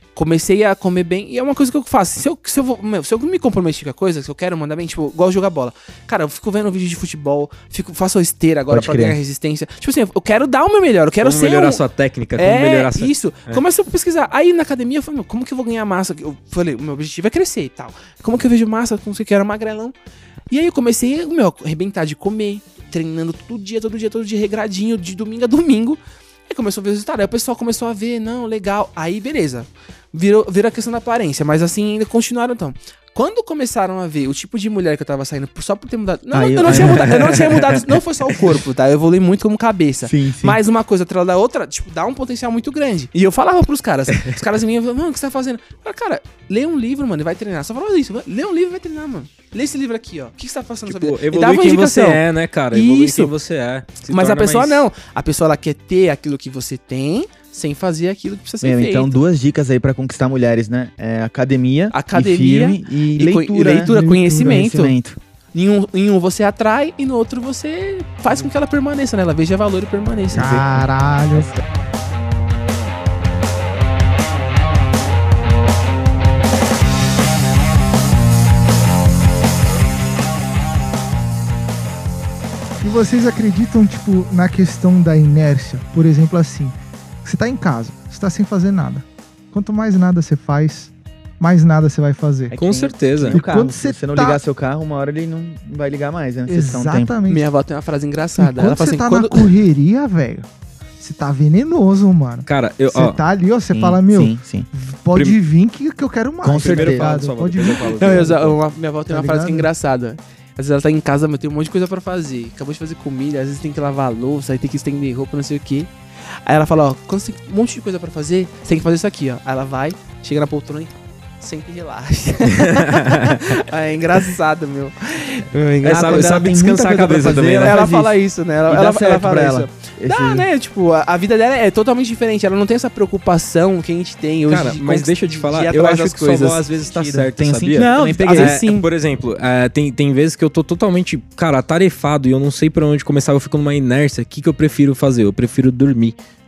Comecei a comer bem, e é uma coisa que eu faço. Se eu, se eu, vou, meu, se eu me comprometer com a coisa, se eu quero mandar bem, tipo, gosto de jogar bola. Cara, eu fico vendo vídeo de futebol, fico, faço a esteira agora Pode pra crer. ganhar resistência. Tipo assim, eu quero dar o meu melhor, eu quero Como ser melhorar um, sua técnica, como é, melhorar sua. isso. Começa a pesquisar. Aí na academia eu falei, meu, como que eu vou ganhar massa? Eu falei, o meu objetivo é crescer e tal. Como que eu vejo massa? Como que eu era magrelão? E aí eu comecei, meu, arrebentar de comer, treinando todo dia, todo dia, todo dia, regradinho, de domingo a domingo. Aí começou a ver o resultado. Aí o pessoal começou a ver, não, legal. Aí beleza. Virou, virou a questão da aparência, mas assim ainda continuaram então. Quando começaram a ver o tipo de mulher que eu tava saindo só por ter mudado. Não, Aí- eu, não tinha mudado, eu não tinha mudado, não foi só o corpo, tá? Eu evolui muito como cabeça. Sim, sim. Mas uma coisa atrás da outra, tipo, dá um potencial muito grande. E eu falava pros caras, os caras vinham e falavam, mano, o que você tá fazendo? Eu falava, cara, lê um livro, mano, e vai treinar. Só falava isso, lê um livro e vai treinar, mano. Lê esse livro aqui, ó. O que você tá passando Tipo, sua vida? E evolui quem você é, né, cara? Evolui Isso. quem você é. Mas a pessoa mais- não. A pessoa, ela quer ter aquilo que você tem, sem fazer aquilo que precisa ser Meu, feito. então, duas dicas aí pra conquistar mulheres, né? É academia, Academia e firme e, e co- leitura. e leitura, né? conhecimento. Conhecimento. Em um, em um você atrai e no outro você faz com que ela permaneça, né? Ela veja valor e permaneça. Caralho. E vocês acreditam, tipo, na questão da inércia? Por exemplo, assim, você tá em casa, você tá sem fazer nada. Quanto mais nada você faz, mais nada você vai fazer. É Com certeza. E carro. quando Se você você não tá- ligar seu carro, uma hora ele não vai ligar mais, né? Estão um tempo. Exatamente. Minha avó tem uma frase engraçada. quando Ela fala você assim, tá quando... na correria, velho, você tá venenoso, mano. Cara, eu, Você tá ali, ó, você fala, meu, Sim, sim. pode Prim- vir que, que eu quero mais. Com tá certeza. ligado? favor, Pode vir. eu falo. Não, eu, uma- minha avó tem Tá uma frase que é ligado? engraçada. Às vezes ela tá em casa, mas tem um monte de coisa pra fazer. Acabou de fazer comida, às vezes tem que lavar a louça, aí tem que estender roupa, não sei o quê. Aí ela fala, ó, quando você tem um monte de coisa pra fazer, você tem que fazer isso aqui, ó. Aí ela vai, chega na poltrona e senta e relaxa. é engraçado, meu. É é, engraçado. sabe, ela sabe tem descansar a cabeça fazer, também, ela né? ela fala isso, né? Ela, ela, ela certo fala pra isso. ela. Dá, Esse- né? Tipo, a, a vida dela é totalmente diferente. Ela não tem essa preocupação que a gente tem hoje. Cara, de mas deixa eu te de falar, eu acho que sua avó às vezes tá certa, Tem sabia? Não, às peguei. vezes É, sim. Por exemplo, é, tem, tem vezes que eu tô totalmente, cara, atarefado e eu não sei pra onde começar, eu fico numa inércia. O que, que eu prefiro fazer? Eu prefiro dormir.